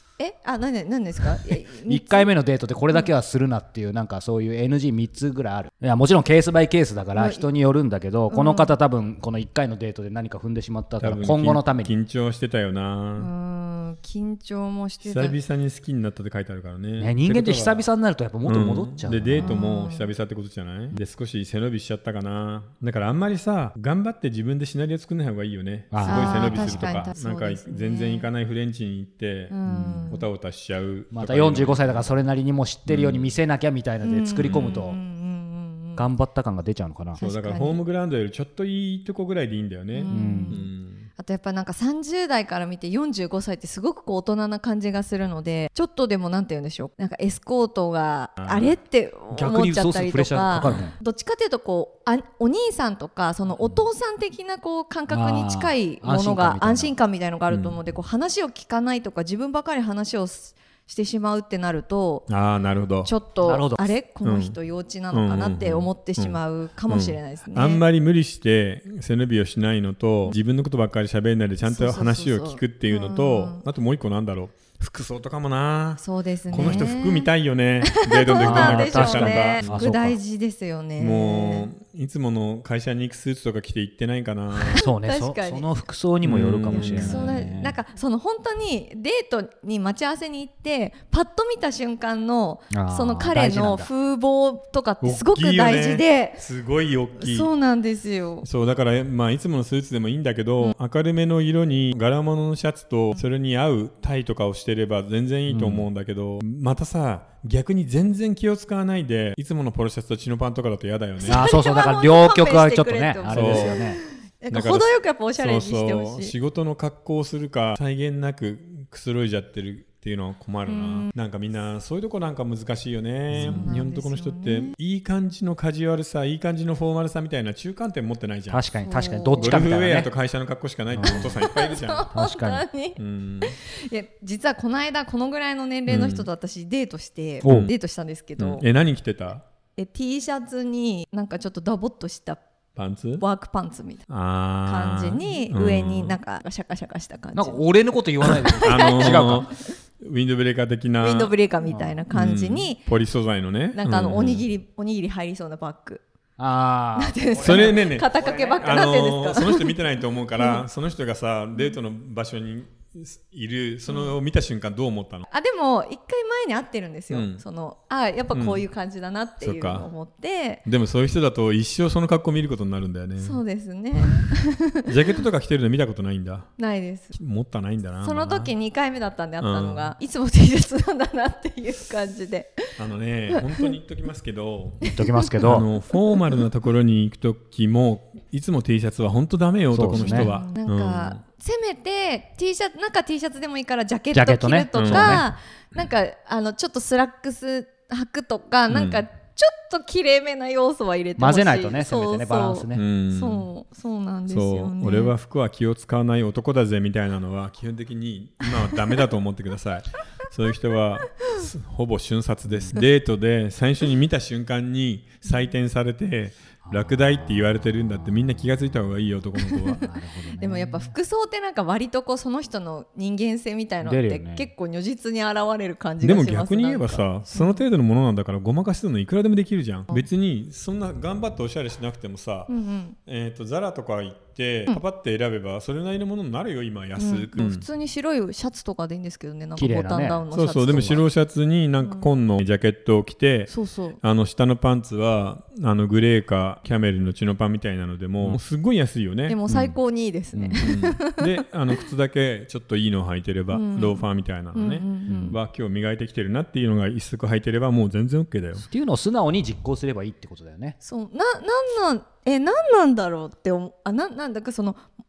えあ何何何ですかいや1回目のデートでこれだけはするなっていう、なんかそういう NG3 つぐらいあるいやもちろんケースバイケースだから人によるんだけど、この方多分この1回のデートで何か踏んでしまったか多ら分今後のために緊張してたようーなん緊張もして久た々に好きになったって書いてあるからねね、人間って久って々になるとやっぱこと元はに戻っちゃううんだでデな、ートも久々ってことじゃないで少し背伸びしちゃったかなだからあんまりさ頑張って自分でシナリオ作んない方がいいよねすごいあ背ー伸びするとあかー確かになんそうかですね全然行かないフレンチに行ってうんおたおたしちゃうとかまた45歳だからそれなりにもう知ってるように見せなきゃみたいなので作り込むうんとうんうんうん頑張った感が出ちゃうのかな。そうだから 確かにホームグラウンドよりちょっといいとこぐらいでいいんだよね。ううんんあとやっぱなんか30代から見て45歳ってすごくこう大人な感じがするのでちょっとでもなんて言うんでしょうなんかエスコートがあれって思っちゃったりとかるね。どっちかというとこうあお兄さんとかそのお父さん的なこう感覚に近いものあがー安安心心感みたいのがあると思うので、こう話を聞かないとか自分ばかり話をすしてしまうってなるとああなるほどちょっなるほとどあれこの人幼稚なのかなって思ってしまうかもしれないですね。あんまり無理して背伸びをしないのと自分のことばっかり喋んないでちゃんそうとそうそうそう話を聞くっていうのうんとあともう一個なんだろう服装とかもなそうですねこの人服見たいよ ねデートそうの時どんななんので着しょた確うのねかに。服大事ですよね。もういつもの会社に行くスーツとか着て行ってないかなそうね。確そかにその服装にもよるかもしれないね。そうだなんかその本当にデートに待ち合わせに行ってパッと見た瞬間のあーその彼大事なんのだ風貌とかってす大ごくきいよね大事で、すごい大きいそうなんですよ。そうだから、まあ、いつものスーツでもいいんだけど、明るめの色に柄物のシャツとそれに合うタイとかをしてれば全然いいと思うんだけど、またさ逆に全然気を使わないでいつものポロシャツとチノパンとかだと嫌だよね。あーそうそうだから両極はちょっとねあれですよね。なんだかから程よくやっぱおしゃれそうにしてそほうしい。仕事の格好をするか際限なくくつろいじゃってるっていうのは困るな、なんかみんなそういうとこなんか難しいよねそうなんですよね日本のとこの人っていい感じのカジュアルさいい感じのフォーマルさみたいな中間点持ってないじゃん確かにそう確かにどっゴちルかフみウたいェなアとね。会社の格好しかないってお父さんいっぱいいるじゃん確かに本当に。うんいや実はこの間このぐらいの年齢の人と私デートして、おうデートしたんですけど、え何着てたえ T シャツになんかちょっとダボっとしたパンツワークパンツみたいなあ感じに上になんかシャカシャカした感じなんかの俺のこと言わないで。あの ー違うかウィンドブレーカー的なウィンドブレーカーみたいな感じにうん、ポリ素材のねなんかあのおにぎりり、おにぎり入りそうなバッグ ああ それねね肩掛けばっかあなってんのでーすそか、の人見てないと思うから、その人がさデートの場所にいるそのを見た瞬間どう思ったの、あでも一回前に会ってるんですよ、うんそのあやっぱこういう感じだなっていうのを思って、でもそういう人だと一生その格好見ることになるんだよねそうですねジャケットとか着てるの見たことないんだないですもったないんだなその時ま2回目だったんであったのが、いつも T シャツなんだなっていう感じでだなあのね本当に言っときますけど 言っときますけあどのフォーマルなところに行く時もいつも T シャツは本当ダメよそう男ですのね人は、なんうんか、せめて T シャツなんか T シャツでもいいからジャケジャケッットト着ねるとか、うんなんかあのちょっとスラックス履くとか、んなんかちょっときれいめな要素は入れてほし混いぜないとねせそうめてねそうバランスね、うんそうそうなんですそよねう俺は服は気を使わない男だぜみたいなのは基本的に今はダメだと思ってくだ さいそういう人はすほぼ瞬殺ですデートで最初に見た瞬間に採点されて落第って言われてるんだってみんな気がついた方がいいよ男の子は でもやっぱ服装ってなんか割とこうその人の人間性みたいなのっ出てるよね結構如実に現れる感じでがしまもす逆に言えばなんかさその程度のものなんだからごまかすのいくらでもできるじゃん別にそんな頑張っておしゃれしなくてもさ、うんうんえー、とザラとか行ってパパって選べばそれなりのものになるよ今安く、うん普通に白いシャツとかでいいんですけどねなんか綺麗ボなタねンダウンのシそャうツとかそうでも白シャツになんか紺のジャケットを着て、そうそうあの下のパンツはあのグレーかキャメルのチノパンみたいなのでも、すっごい安いよねでも最高にいいですね、うんであの靴だけちょっといいのを履いてれば、うんローファーみたいなのね、うんうんは今日磨いてきてるなっていうのが一足履いてればもう全然 OK だよっていうのを素直に実行すればいいってことだよねそうななんなんえなんなんだろうって思うあなんなんだかその